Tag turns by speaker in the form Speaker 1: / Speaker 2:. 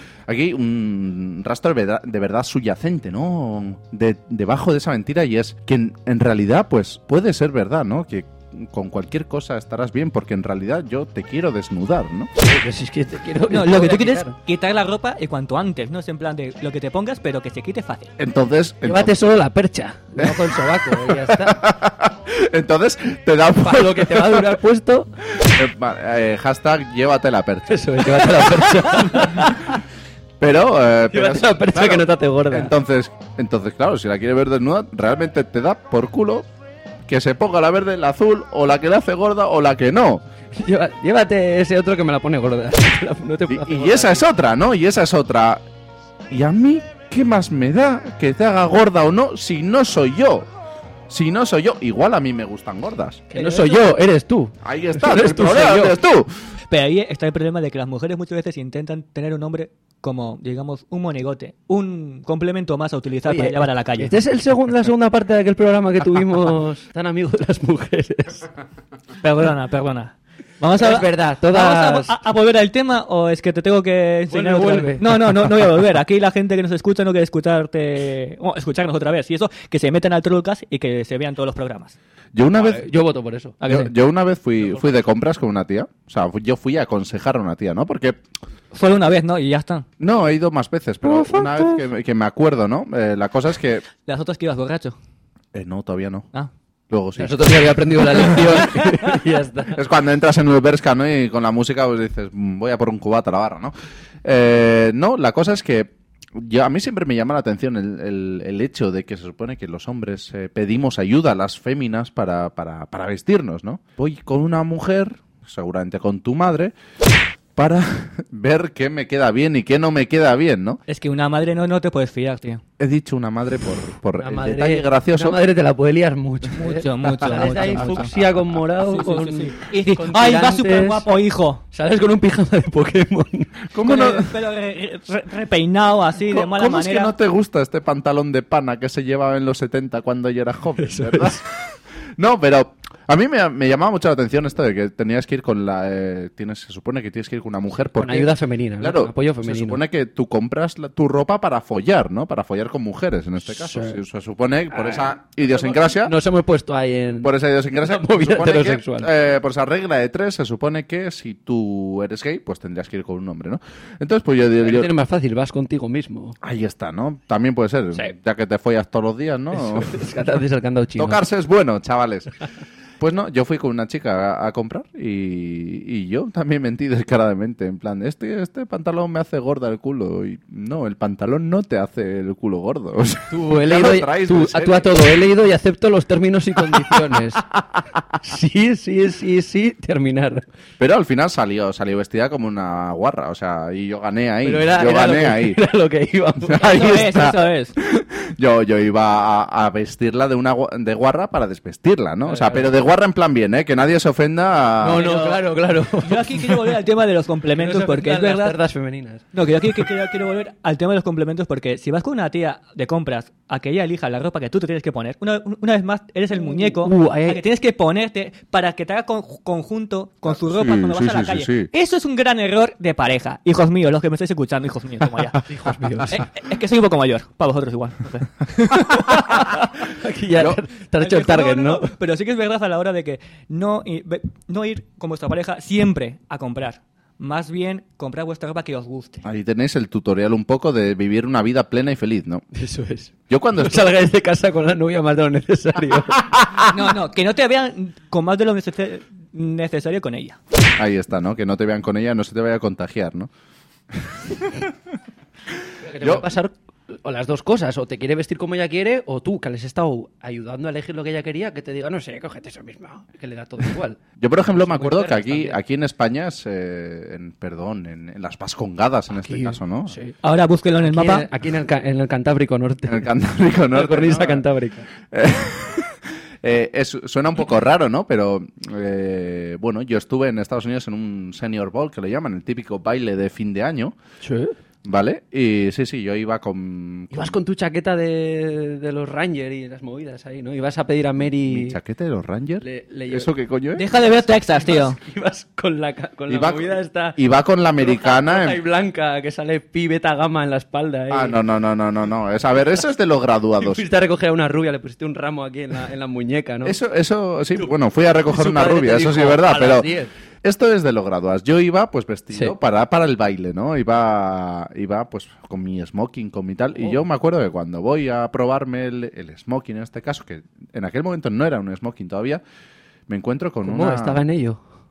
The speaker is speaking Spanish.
Speaker 1: Aquí un rastro de verdad, de verdad subyacente, ¿no? De- debajo de esa mentira y es que en, en realidad, pues puede ser verdad, ¿no? Que con cualquier cosa estarás bien porque en realidad yo te quiero desnudar, ¿no?
Speaker 2: Pero si es que te quiero-
Speaker 3: No,
Speaker 2: te
Speaker 3: lo
Speaker 2: voy
Speaker 3: que
Speaker 2: a
Speaker 3: tú quieres es
Speaker 2: quitar.
Speaker 3: quitar la ropa y cuanto antes, ¿no? Es en plan de lo que te pongas, pero que se quite fácil.
Speaker 1: Entonces,
Speaker 2: Llévate
Speaker 1: entonces,
Speaker 2: solo la percha. Debajo el sobaco. y ya está.
Speaker 1: entonces te da
Speaker 2: Para lo que te va a durar puesto.
Speaker 1: Eh, va- eh, hashtag llévate la percha.
Speaker 2: Eso es, llévate la percha.
Speaker 1: Pero, eh, pero
Speaker 2: Llévate la percha que no te hace gorda.
Speaker 1: Entonces, entonces, claro, si la quiere ver desnuda, realmente te da por culo que se ponga la verde, la azul, o la que le hace gorda o la que no.
Speaker 2: Lleva- Llévate ese otro que me la pone gorda. No te puedo hacer
Speaker 1: Y, y
Speaker 2: gorda.
Speaker 1: esa es otra, ¿no? Y esa es otra. ¿Y a mí qué más me da que te haga gorda o no si no soy yo? Si no soy yo, igual a mí me gustan gordas.
Speaker 2: Que no soy yo, eres tú.
Speaker 1: Ahí está,
Speaker 2: No
Speaker 1: el
Speaker 2: eres tú,
Speaker 1: problema
Speaker 2: soy
Speaker 1: lo
Speaker 2: yo.
Speaker 1: tienes tú.
Speaker 3: Pero ahí está el problema de que las mujeres muchas veces intentan tener un hombre como, digamos, un monigote, un complemento más a utilizar para
Speaker 2: Oye,
Speaker 3: llevar a la calle.
Speaker 2: Esta es el segun- la segunda parte de aquel programa que tuvimos tan amigos de las mujeres.
Speaker 3: Perdona, perdona. Vamos a,
Speaker 2: Es verdad,
Speaker 3: ¿Vamos
Speaker 2: todas-
Speaker 3: a, ah, a- a volver al tema o es que te tengo que enseñar
Speaker 2: Vuelve,
Speaker 3: otra
Speaker 2: vuelve.
Speaker 3: vez? No, no, no, no voy a volver. Aquí la gente que nos escucha no quiere escucharte, bueno, escucharnos otra vez. Y eso, que se metan al Trollcast y que se vean todos los programas.
Speaker 1: Yo una vez.
Speaker 2: Yo voto por eso.
Speaker 3: ¿A que
Speaker 1: Yo,
Speaker 3: sí?
Speaker 1: yo una vez fui, fui de compras con una tía. O sea, fu- yo fui a aconsejar a una tía, ¿no? Porque
Speaker 3: Solo una vez, ¿no? Y ya está.
Speaker 1: No, he ido más veces, pero una vez que, me- que me acuerdo, ¿no? Eh, la cosa es que...
Speaker 3: Las otras que ibas borracho.
Speaker 1: Eh, no, todavía no.
Speaker 3: Ah.
Speaker 1: Luego sí.
Speaker 2: Nosotros ya había aprendido la lección y ya está.
Speaker 1: Es cuando entras en el Berska, ¿no? Y con la música pues dices, "Mm, voy a por un cubata a la barra, ¿no? Eh, no, la cosa es que yo, a mí siempre me llama la atención el, el- el hecho de que se supone que los hombres eh, pedimos ayuda a las féminas para, para- para vestirnos, ¿no? Voy con una mujer, seguramente con tu madre, para ver qué me queda bien y qué no me queda bien, ¿no?
Speaker 3: Es que una madre no, no te puedes fiar, tío.
Speaker 1: He dicho una madre por, por
Speaker 2: La
Speaker 1: el
Speaker 2: madre-
Speaker 1: detalle gracioso.
Speaker 2: La madre te la puede liar mucho.
Speaker 3: Mucho,
Speaker 2: ¿eh?
Speaker 3: mucho,
Speaker 2: Sales
Speaker 3: mucho,
Speaker 2: ahí
Speaker 3: mucho.
Speaker 2: fucsia con morado,
Speaker 3: Sí, sí,
Speaker 2: con,
Speaker 3: sí, sí.
Speaker 2: y-
Speaker 3: Y-
Speaker 2: con
Speaker 3: ¡Ay, va
Speaker 2: tirantes.
Speaker 3: súper guapo, hijo!
Speaker 2: Sales con un pijama de Pokémon.
Speaker 1: ¿Cómo,
Speaker 3: Con
Speaker 1: no,
Speaker 3: el pelo re- re- repeinado así, de
Speaker 1: cómo-
Speaker 3: mala
Speaker 1: cómo es
Speaker 3: manera.
Speaker 1: que no te gusta este pantalón de pana que se llevaba en los 70 cuando yo era joven, verdad? No, pero a mí me, me llamaba mucho la atención esto de que tenías que ir con la... eh, tienes, se supone que tienes que ir con una mujer porque...
Speaker 2: Con ayuda femenina, ¿no?
Speaker 1: Claro,
Speaker 2: Con apoyo
Speaker 1: se
Speaker 2: femenino.
Speaker 1: supone que tú compras la- tu ropa para follar, ¿no? Para follar con mujeres, en este caso.
Speaker 2: Sí.
Speaker 1: Se,
Speaker 2: Ah,
Speaker 1: se supone, por esa idiosincrasia...
Speaker 2: Nos hemos puesto ahí en...
Speaker 1: Por esa idiosincrasia,
Speaker 2: Una movida
Speaker 1: se supone que,
Speaker 2: heterosexual.
Speaker 1: eh, por esa regla de tres, se supone que si tú eres gay, pues tendrías que ir con un hombre, ¿no? Entonces, pues yo, yo-
Speaker 2: Lo
Speaker 1: yo-
Speaker 2: tienes más fácil, vas contigo mismo.
Speaker 1: Ahí está, ¿no? También puede ser, ya que te follas todos los días, ¿no?
Speaker 2: Es que antes el candado chino.
Speaker 1: Tocarse es bueno, chavales. Pues no, yo fui con una chica a, a comprar y, y yo también mentí descaradamente, en plan, este, este pantalón me hace gorda el culo. Y no, el pantalón no te hace el culo gordo. O sea,
Speaker 2: Tú, he
Speaker 1: ya
Speaker 2: leído,
Speaker 1: lo
Speaker 2: y-
Speaker 1: traes
Speaker 2: tú-
Speaker 1: de
Speaker 2: a,
Speaker 1: serie.
Speaker 2: tú a todo, he leído y acepto los términos y condiciones. sí, sí, sí, sí, terminar.
Speaker 1: Pero al final salió, salió vestida como una guarra, o sea, y yo gané ahí.
Speaker 2: Pero era,
Speaker 1: yo
Speaker 2: era lo
Speaker 1: gané
Speaker 2: que,
Speaker 1: ahí.
Speaker 2: era lo que íbamos.
Speaker 1: Ahí
Speaker 3: Eso es,
Speaker 1: está.
Speaker 3: eso es.
Speaker 1: Yo, yo iba a, a vestirla de una gua- de guarra para desvestirla, ¿no? O sea, pero de guarra en plan bien, ¿eh? Que nadie se ofenda. a-
Speaker 2: No, no, claro, claro.
Speaker 3: Yo aquí quiero volver al tema de los complementos porque es
Speaker 2: Las
Speaker 3: verdad
Speaker 2: cerdas femeninas.
Speaker 3: No, que yo aquí que quiero, quiero volver al tema de los complementos porque si vas con una tía de compras a que ella elija la ropa que tú te tienes que poner, una, una vez más eres el muñeco
Speaker 2: uh, ahí hay-
Speaker 3: al que tienes que ponerte para que te haga con- conjunto con su ropa
Speaker 1: Sí,
Speaker 3: cuando vas
Speaker 1: sí,
Speaker 3: a la
Speaker 1: sí, sí,
Speaker 3: calle.
Speaker 1: sí.
Speaker 3: Eso es un gran error de pareja. Hijos míos, los que me estáis escuchando, hijos míos, como ya.
Speaker 2: Hijos míos.
Speaker 3: Eh, eh, es que soy un poco mayor, para vosotros igual. no sé.
Speaker 2: Aquí ya
Speaker 1: No.
Speaker 2: te, te has hecho el
Speaker 3: No, no,
Speaker 2: target,
Speaker 3: no,
Speaker 2: ¿no?
Speaker 3: no. Pero sí que es verdad a la hora de que no, i- ve- no ir con vuestra pareja siempre a comprar. Más bien comprar vuestra ropa que os guste.
Speaker 1: Ahí tenéis el tutorial un poco de vivir una vida plena y feliz, ¿no?
Speaker 2: Eso es.
Speaker 1: Yo cuando
Speaker 2: No
Speaker 1: estuve-
Speaker 2: salgáis de casa con la novia más de lo necesario. Ah.
Speaker 3: No, no, que no te vean con más de lo necese- necesario con ella.
Speaker 1: Ahí está, ¿no? Que no te vean con ella, no se te vaya a contagiar, ¿no?
Speaker 2: Que te
Speaker 1: Yo-
Speaker 2: puede pasar o las dos cosas, o te quiere vestir como ella quiere, o tú, que les has estado ayudando a elegir lo que ella quería, que te diga, no sé, cógete eso misma, que le da todo igual.
Speaker 1: Yo, por ejemplo, me
Speaker 2: Son muy
Speaker 1: acuerdo que
Speaker 2: perras
Speaker 1: aquí,
Speaker 2: Pues también.
Speaker 1: aquí en España, es, eh, en, perdón, en, en las Vascongadas en este
Speaker 2: Aquí,
Speaker 1: caso, ¿no?
Speaker 2: sí.
Speaker 3: Ahora búsquelo en el
Speaker 2: Aquí,
Speaker 3: mapa.
Speaker 2: en, aquí en el, ca- en el Cantábrico Norte.
Speaker 1: En el Cantábrico
Speaker 2: En la
Speaker 1: Norte.
Speaker 2: cornisa
Speaker 1: ¿no?
Speaker 2: Cantábrica.
Speaker 1: Eh, es- suena un poco raro, ¿no? Pero eh, bueno, yo estuve en Estados Unidos en un senior ball que le llaman, el típico baile de fin de año,
Speaker 2: Sí.
Speaker 1: ¿vale? Y sí, sí, yo iba con,
Speaker 2: Ibas con tu chaqueta de, de los Ranger y las movidas ahí, ¿no? Ibas a pedir a Mary...
Speaker 1: mi chaqueta de los Rangers.
Speaker 2: Le- le llevé-
Speaker 1: ¿Eso qué coño es?
Speaker 3: Deja de ver Texas, tío.
Speaker 2: Ibas con la, ca- con la
Speaker 1: Iba-
Speaker 2: movida esta...
Speaker 1: iba con la americana.
Speaker 2: roja
Speaker 1: en-
Speaker 2: y blanca, que sale pi beta gama en la espalda. ahí.
Speaker 1: Ah, no, no, no, no, no, no. Es, a ver, eso es de los
Speaker 2: Y
Speaker 1: graduados.
Speaker 2: Fuiste a recoger a una rubia, le pusiste un ramo aquí en la, en la muñeca, ¿no?
Speaker 1: Eso, eso, sí, bueno, fui a recoger
Speaker 2: su
Speaker 1: una
Speaker 2: padre te
Speaker 1: rubia, eso
Speaker 2: dijo,
Speaker 1: sí es verdad,
Speaker 2: "A las
Speaker 1: pero
Speaker 2: 10".
Speaker 1: esto es de los graduados. Yo iba, pues, vestido
Speaker 2: Sí.
Speaker 1: para, para el baile, ¿no? Iba, iba, pues, con mi smoking, con mi tal,
Speaker 2: Oh.
Speaker 1: y yo me acuerdo que cuando voy a probarme el, el smoking en este caso, que en aquel momento no era un smoking todavía, me encuentro con
Speaker 2: ¿Cómo?
Speaker 1: una...
Speaker 2: Estaba en ello.